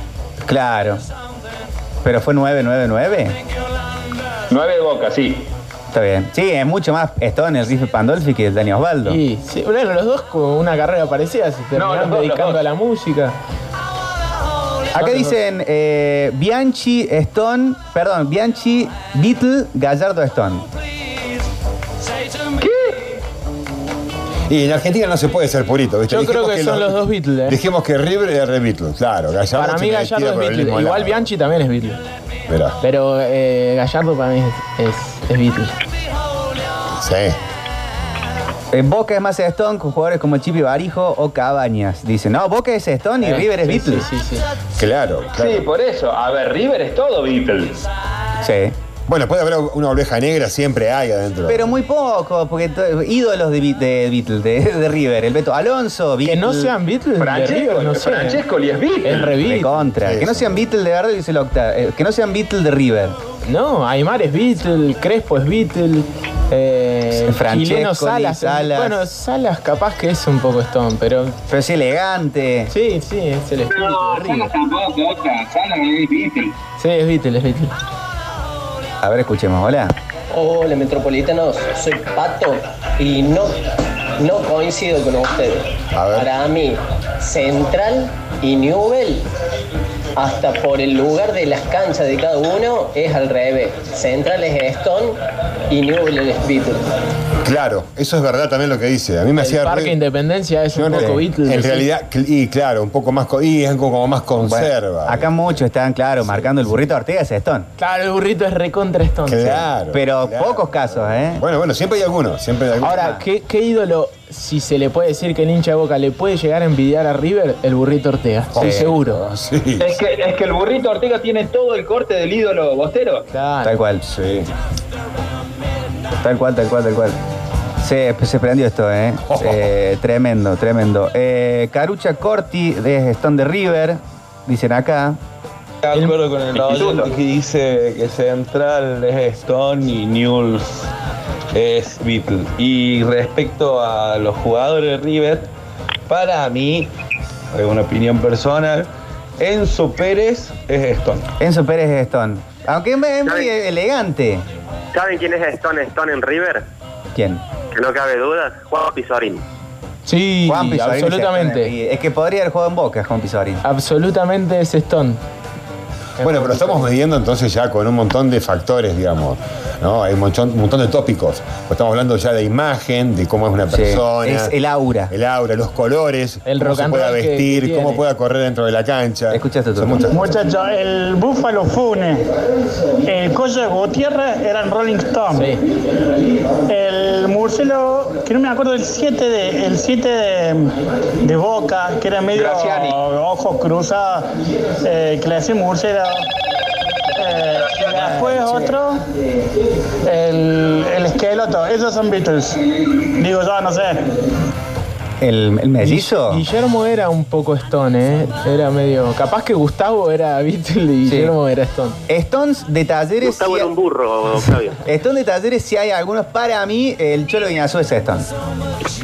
Claro. Pero fue 999. 9 de boca, sí. Está bien. Sí, es mucho más Stone el rifle Pandolfi que el Dani Osvaldo. Y sí, bueno, los dos con una carrera parecida, se terminaron los dos, los dedicando dos. a la música. Acá dicen eh, Bianchi, Stone, perdón, Bianchi, Beatle, Gallardo, Stone. Y en Argentina no se puede ser purito, ¿viste? Yo Dijimos creo que son los dos Beatles, ¿eh? Dijimos que River era re Beatles, claro. Gallardo Para mí se Gallardo tira es por el Beatle. mismo Igual lado. Bianchi también es Beatle. Mirá, Pero eh, Gallardo para mí es, es, es Beatle. sí. Eh, Boca es más Stone con jugadores como Chipi Barijo o Cabañas. Dicen, no, Boca es Stone y Eh, River es sí, Beatle. Sí, sí, sí. Claro, claro. Sí, por eso. A ver, River es todo Beatles. Sí. Bueno, puede haber una oveja negra, siempre hay adentro. Pero muy poco, porque to- ídolos de, Beat- de Beatle, de, de River. El Beto Alonso, Beatle. Que no sean Beatles, de Francesco, River, no sé. Francescoli es Beatle. Es re de Beatle. contra. Sí, que no sí. sean Beatle de verdad, dice el Octa. Eh, que no sean Beatle de River. No, Aymar es Beatle, Crespo es Beatle. Eh, Francescoli, chileno Salas, Salas. Bueno, Salas capaz que es un poco Stone, pero Pero es elegante. sí, sí, es el espíritu de River. Sí, es Beatle, es Beatle. A ver, escuchemos, hola. Hola metropolitanos, soy Pato y no, no coincido con ustedes. A ver. Para mí, Central y Newell, hasta por el lugar de las canchas de cada uno, es al revés. Central es Stone y Newell es Beatles. Claro, eso es verdad también lo que dice. A mí me hacía el Parque ruido- Independencia es Yo un no- poco Beatles. En ¿sí? realidad, cl- y claro, un poco más, co- y es como más Bueno, conserva. acá muchos están, claro, marcando el burrito Ortega es Stone. Claro, el burrito es recontra Stone. Claro. Pero claro. pocos casos, ¿eh? Bueno, bueno, siempre hay algunos, siempre hay algunos. Ahora, ¿qué, qué ídolo, si se le puede decir que el hincha de Boca le puede llegar a envidiar a River? El burrito Ortega, estoy Sí. seguro. Ah, Sí, eh, Es que, es que el burrito Ortega tiene todo el corte del ídolo bostero. Tal Claro. cual, sí. tal cual, tal cual, tal cual. Se, se prendió esto, ¿eh? Oh. Eh, Tremendo, tremendo. Eh, Carucha Corti de Stone de River, dicen acá. Estoy de acuerdo con el Instituto. oyente que dice que Central es Stone y Newell's es Beatle. Y respecto a los jugadores de River, para mí, es una opinión personal, Enzo Pérez es Stone. Enzo Pérez es Stone. Aunque es muy Ay. elegante. ¿Saben quién es Stone Stone en River? ¿Quién? Que no cabe duda, Juan Pizorín. Sí, Pizarro, absolutamente. Ah, Es que podría haber jugado en Boca Juan Pizorín. Absolutamente es Stone. eh, Bueno, pero estamos midiendo entonces ya con un montón de factores, digamos. ¿no? Hay un montón, un montón de tópicos. Pues Estamos hablando ya de imagen, de cómo es una Sí, persona. es el aura. El aura, los colores, El cómo rock se and pueda roll que- vestir, que cómo tiene. pueda correr dentro de la cancha. Escuchaste tú. Son muchas cosas. Muchachos, el Búfalo Funes, el Coyo de Gutiérrez eran Rolling Stone. Sí. El Murciélago, que no me acuerdo, el 7 de, el 7 de, de Boca, que era medio Graziani. ojos cruzados, eh, que le decía Murciélago. Eh, y después otro, el, el esqueleto, esos son Beatles. Digo yo, no sé. ¿El, el mellizo? Guillermo era un poco Stone, ¿eh? Era medio. Capaz que Gustavo era Beatle y Sí. Guillermo era Stone. Stones de talleres. Gustavo sí- era un burro, Octavio. Stone de talleres, si hay algunos. Para mí, el Cholo Guiñazú es Stone.